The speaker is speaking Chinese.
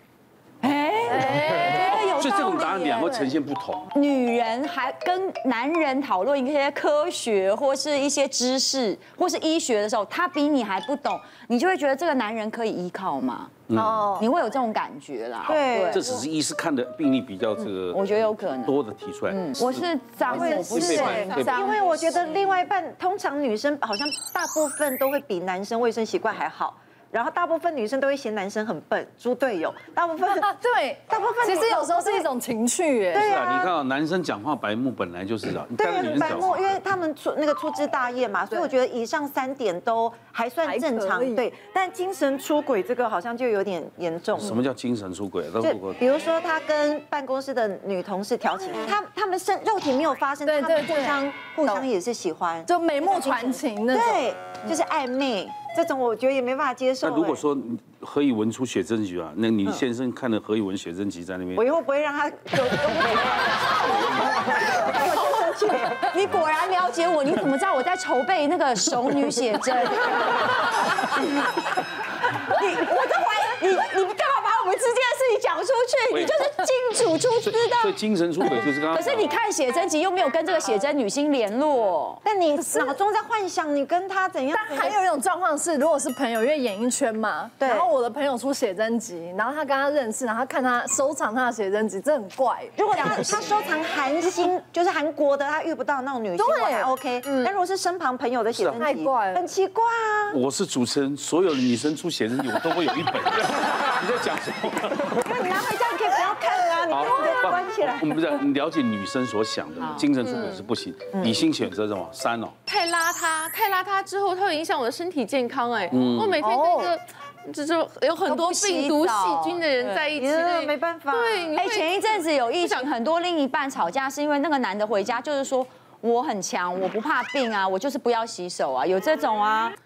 哎，觉得有所以这种答道案理两耶。会呈现不同。女人还跟男人讨论一些科学或是一些知识或是医学的时候，他比你还不懂，你就会觉得这个男人可以依靠吗？嗯哦，你会有这种感觉啦。对这只是医师看的病例比较这个，嗯我觉得有可能多的提出来。嗯，我是长我也我不是是被哎，因为我觉得另外一半通常女生好像大部分都会比男生卫生习惯还好，然后大部分女生都会嫌男生很笨，猪队友，大部分啊对，大部分其实有时候是一种情趣哎，对是啊，你啊。看啊，男生讲话白目本来就是啊，你对，看到女很生白讲目，话因，为他们粗那个粗枝大叶嘛，所以我觉得以上三点都还算正常还可，以对。但精神出轨这个好像就有点严重了什。么叫精神出轨？那啊就我比如说，他跟办公室的女同事调情，他他们身肉体没有发生，对他们对互对相互相懂也是喜欢，就眉目传情那种。对，就是暧昧这种，我觉得也没办法接受。那如果哎说何以文出写真集啊，那你先生看了何以文写真集在那边我，以后不会让他 有你果然了解我，你怎么知道我在筹备那个熟女写真？ 你我在怀疑你，你干嘛把我们之间的事情讲出去？喂你就是金主出资所以的。精神出轨就是刚刚。可是你看写真集又没有跟这个写真女星联络，但你脑中在幻想你跟他怎样？但还有一种状况是，如果是朋友，因为演艺圈嘛，对然后我的朋友出写真集，然后他跟他认识，然后他看他收藏他的写真集，这很怪。如果他他收藏韩星，就 是韩国的，他遇不到那种女星，对我还 OK。但如果是身旁朋友的写真是啊集太嗯怪，了很奇怪啊。我是主持人，所有的女生出写真集我都会有一本。你在讲什么？因为你拿回家，你可以不要看啊，你可以关起来我。们不是了解女生所想的，精神出轨是不行。理性选择什么？三哦，太邋遢，太邋遢之后，它会影响我的身体健康。哎，嗯我每天跟一个就是有很多病毒都不洗澡细菌的人在一起，对对没办法对，你哎，会前一阵子有疫情，很多另一半吵架是因为那个男嗯的回家就是说我很强，我不怕病啊，我就是不要洗手啊，有这种啊。